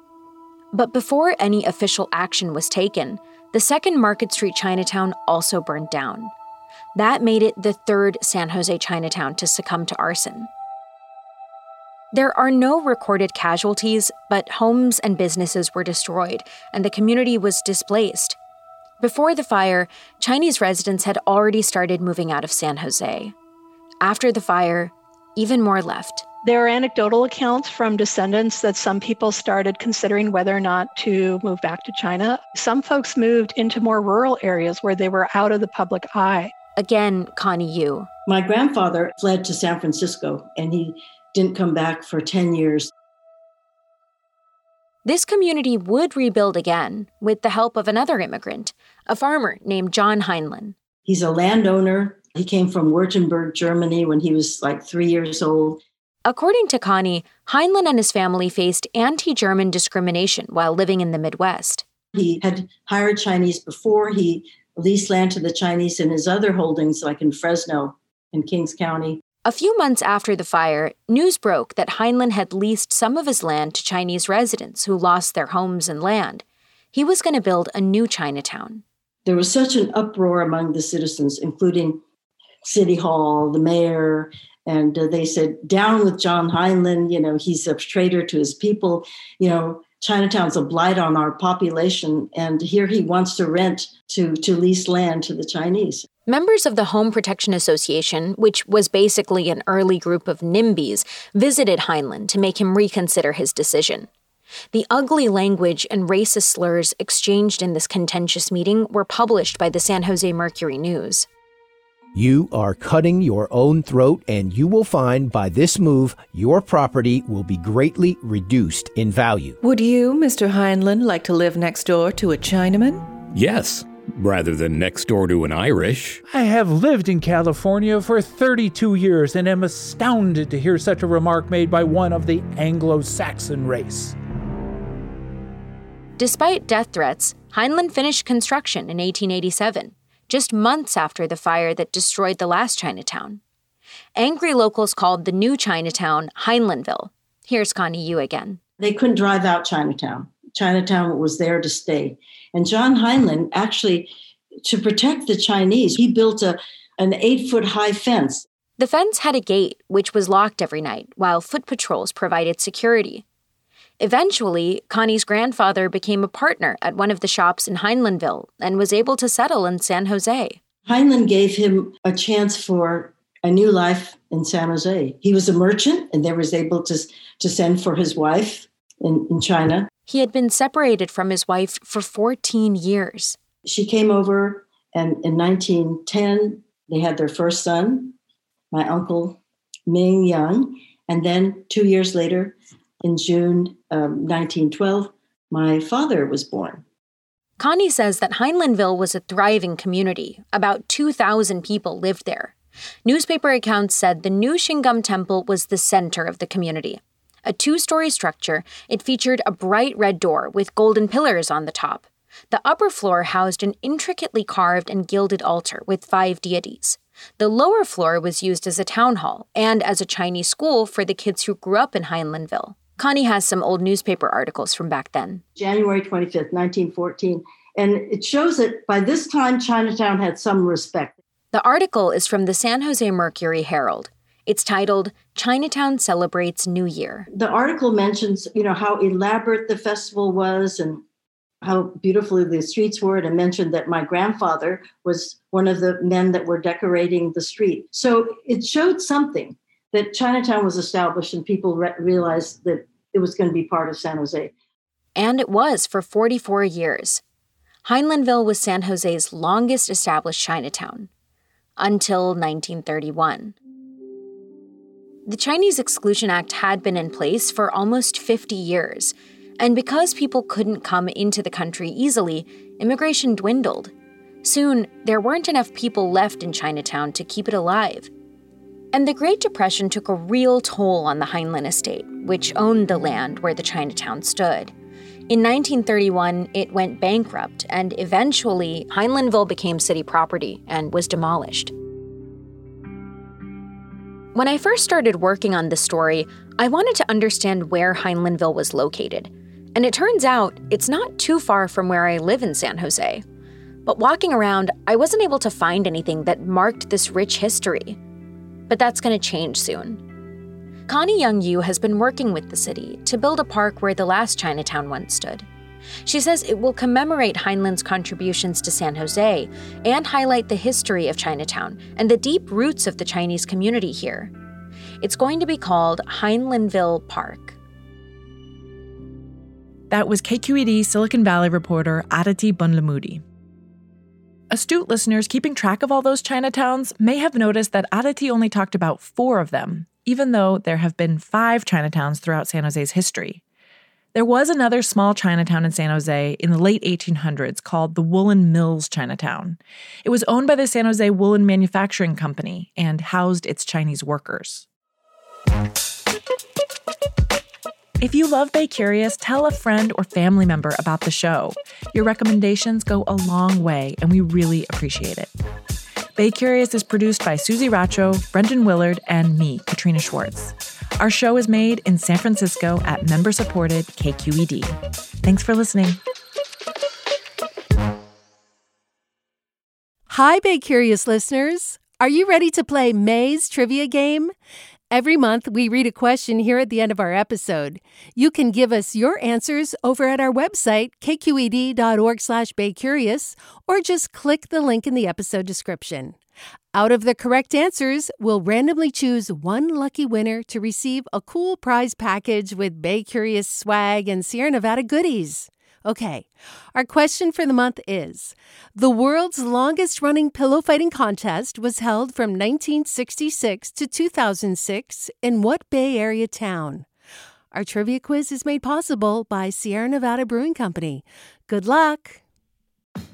But before any official action was taken, the second Market Street Chinatown also burned down. That made it the third San Jose Chinatown to succumb to arson. There are no recorded casualties, but homes and businesses were destroyed, and the community was displaced. Before the fire, Chinese residents had already started moving out of San Jose. After the fire, even more left. There are anecdotal accounts from descendants that some people started considering whether or not to move back to China. Some folks moved into more rural areas where they were out of the public eye. Again, Connie Yu. My grandfather fled to San Francisco and he didn't come back for 10 years. This community would rebuild again with the help of another immigrant, a farmer named John Heinlen. He's a landowner. He came from Württemberg, Germany when he was like three years old. According to Connie, Heinlen and his family faced anti German discrimination while living in the Midwest. He had hired Chinese before. He leased land to the Chinese in his other holdings, like in Fresno and Kings County. A few months after the fire, news broke that Heinlen had leased some of his land to Chinese residents who lost their homes and land. He was going to build a new Chinatown. There was such an uproar among the citizens, including City Hall, the mayor, and uh, they said, Down with John Heinlen. You know, he's a traitor to his people. You know, Chinatown's a blight on our population, and here he wants to rent to, to lease land to the Chinese. Members of the Home Protection Association, which was basically an early group of NIMBYs, visited Heinlen to make him reconsider his decision. The ugly language and racist slurs exchanged in this contentious meeting were published by the San Jose Mercury News. You are cutting your own throat, and you will find by this move your property will be greatly reduced in value. Would you, Mr. Heinlen, like to live next door to a Chinaman? Yes rather than next door to an Irish. I have lived in California for 32 years and am astounded to hear such a remark made by one of the Anglo Saxon race. Despite death threats, Heinlen finished construction in 1887, just months after the fire that destroyed the last Chinatown. Angry locals called the new Chinatown Heinlenville. Here's Connie Yu again. They couldn't drive out Chinatown. Chinatown was there to stay. And John Heinlen actually, to protect the Chinese, he built a, an eight foot high fence. The fence had a gate, which was locked every night, while foot patrols provided security. Eventually, Connie's grandfather became a partner at one of the shops in Heinlenville and was able to settle in San Jose. Heinlen gave him a chance for a new life in San Jose. He was a merchant and there was able to, to send for his wife in, in China. He had been separated from his wife for 14 years. She came over, and in 1910, they had their first son, my uncle Ming Young. And then two years later, in June um, 1912, my father was born. Connie says that Heinlenville was a thriving community. About 2,000 people lived there. Newspaper accounts said the Ng Shing Gung Temple was the center of the community a two story structure, it featured a bright red door with golden pillars on the top. The upper floor housed an intricately carved and gilded altar with five deities. The lower floor was used as a town hall and as a Chinese school for the kids who grew up in Heinlenville. Connie has some old newspaper articles from back then. January 25th, 1914. And it shows that by this time, Chinatown had some respect. The article is from the San Jose Mercury Herald. It's titled Chinatown Celebrates New Year. The article mentions, you know, how elaborate the festival was and how beautifully the streets were and mentioned that my grandfather was one of the men that were decorating the street. So it showed something that Chinatown was established and people re- realized that it was going to be part of San Jose. And it was for 44 years. Heinlenville was San Jose's longest established Chinatown until 1931. The Chinese Exclusion Act had been in place for almost 50 years, and because people couldn't come into the country easily, immigration dwindled. Soon, there weren't enough people left in Chinatown to keep it alive. And the Great Depression took a real toll on the Heinlen estate, which owned the land where the Chinatown stood. In 1931, it went bankrupt, and eventually, Heinlenville became city property and was demolished. When I first started working on this story, I wanted to understand where Heinlenville was located. And it turns out it's not too far from where I live in San Jose. But walking around, I wasn't able to find anything that marked this rich history. But that's going to change soon. Connie Young Yu has been working with the city to build a park where the last Chinatown once stood. She says it will commemorate Heinlen's contributions to San Jose and highlight the history of Chinatown and the deep roots of the Chinese community here. It's going to be called Heinlenville Park. That was KQED Silicon Valley reporter Adhiti Bandlamudi. Astute listeners keeping track of all those Chinatowns may have noticed that Adhiti only talked about four of them, even though there have been five Chinatowns throughout San Jose's history. There was another small Chinatown in San Jose in the late 1800s called the Woolen Mills Chinatown. It was owned by the San Jose Woolen Manufacturing Company and housed its Chinese workers. If you love Bay Curious, tell a friend or family member about the show. Your recommendations go a long way, and we really appreciate it. Bay Curious is produced by Suzie Racho, Brendan Willard, and me, Katrina Schwartz. Our show is made in San Francisco at member supported KQED. Thanks for listening. Hi, Bay Curious listeners. Are you ready to play May's trivia game? Every month, we read a question here at the end of our episode. You can give us your answers over at our website, kqed.org slash baycurious, or just click the link in the episode description. Out of the correct answers, we'll randomly choose one lucky winner to receive a cool prize package with Bay Curious swag and Sierra Nevada goodies. Okay, our question for the month is The world's longest running pillow fighting contest was held from 1966 to 2006 in what Bay Area town? Our trivia quiz is made possible by Sierra Nevada Brewing Company. Good luck!